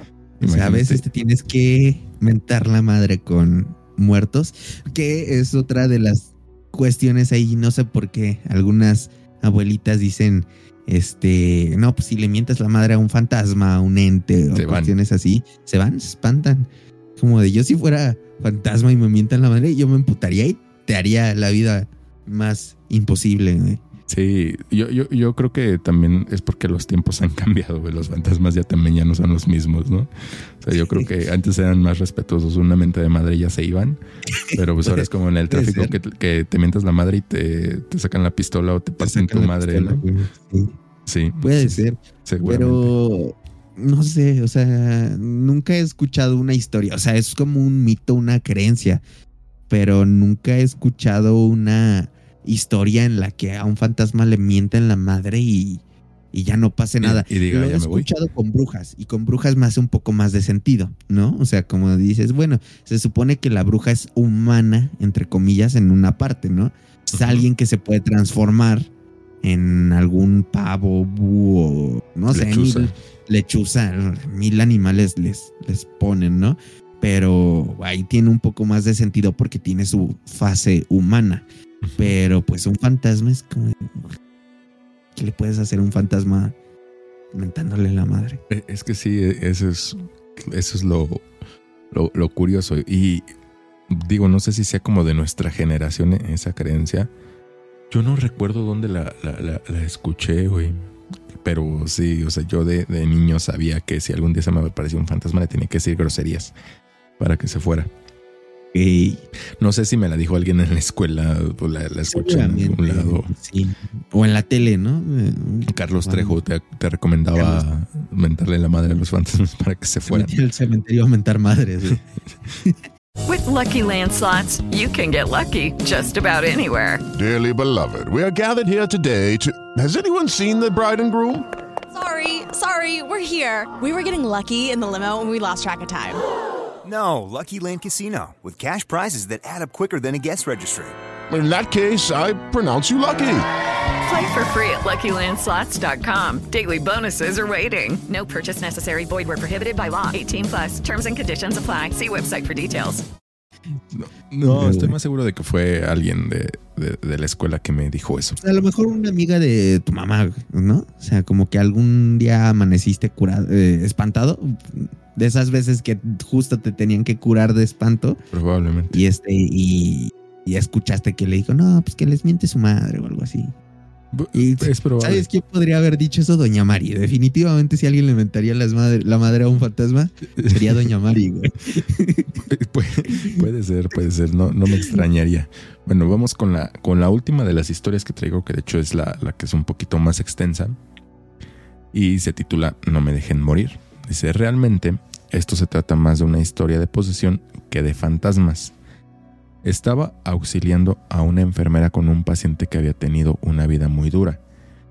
O sea, a veces te tienes que mentar la madre con muertos, que es otra de las cuestiones ahí. No sé por qué algunas abuelitas dicen, este, no, pues si le mientas la madre a un fantasma, a un ente o Se van. cuestiones así, se van, se espantan. Como de yo si fuera fantasma y me mientan la madre, yo me emputaría y te haría la vida más imposible. güey. Sí, yo, yo, yo creo que también es porque los tiempos han cambiado, güey. Los fantasmas ya también ya no son los mismos, ¿no? O sea, yo creo que antes eran más respetuosos, una mente de madre ya se iban, pero pues ahora es como en el tráfico que, que te mientas la madre y te, te sacan la pistola o te sacan tu madre, pistola, ¿no? Sí, Sí, puede sí, ser. Pero no sé, o sea, nunca he escuchado una historia. O sea, es como un mito, una creencia. Pero nunca he escuchado una historia en la que a un fantasma le mienten la madre y, y ya no pase nada. y diga, Lo he "Ya voy". escuchado con brujas y con brujas me hace un poco más de sentido, ¿no? O sea, como dices, bueno, se supone que la bruja es humana, entre comillas, en una parte, ¿no? Es alguien que se puede transformar en algún pavo, búho, no sé, Lechuza. mil, lechuza, mil animales les, les ponen, ¿no? Pero ahí tiene un poco más de sentido porque tiene su fase humana. Pero pues un fantasma es como... ¿Qué le puedes hacer a un fantasma mentándole la madre? Eh, Es que sí, eso es, eso es lo, lo, lo curioso. Y digo, no sé si sea como de nuestra generación esa creencia. Yo no recuerdo dónde la, la, la- la escuché, güey. Pero sí, o sea, yo de, de niño sabía que si algún día se me aparecía un fantasma le tenía que decir groserías para que se fuera. Ey, No sé si me la dijo alguien en la escuela o la, la escuché en algún lado. sí. O en la tele, ¿no? Carlos Bueno, Trejo te, te recomendaba Carlos. mentarle la madre a los fantasmas para que se Se fueran. metía al cementerio a mentar madres. With Lucky Land slots, you can get lucky just about anywhere. Dearly beloved, we are gathered here today to. Has anyone seen the bride and groom? Sorry, sorry, we're here. We were getting lucky in the limo and we lost track of time. No, Lucky Land Casino, with cash prizes that add up quicker than a guest registry. In that case, I pronounce you lucky. Play for free at LuckyLandSlots.com. Daily bonuses are waiting. No purchase necessary. Void where prohibited by law. 18 plus. Terms and conditions apply. See website for details. No, estoy más seguro de que fue alguien de, de- de la escuela que me dijo eso. A lo mejor una amiga de tu mamá, ¿no? O sea, como que algún día amaneciste curado, eh, espantado. De esas veces que justo te tenían que curar de espanto. Probablemente. Y este, y, y escuchaste que le dijo, no, pues que les miente su madre o algo así. Y, Es probable. ¿Sabes quién podría haber dicho eso? Doña Mari. Definitivamente, si alguien le inventaría las madre- la madre a un fantasma, sería Doña Mari, güey. Puede ser, puede ser, no, no me extrañaría. Bueno, vamos con la, con la última de las historias que traigo, que de hecho es la, la que es un poquito más extensa. Y se titula No me dejen morir. Dice, realmente esto se trata más de una historia de posesión que de fantasmas. Estaba auxiliando a una enfermera con un paciente que había tenido una vida muy dura.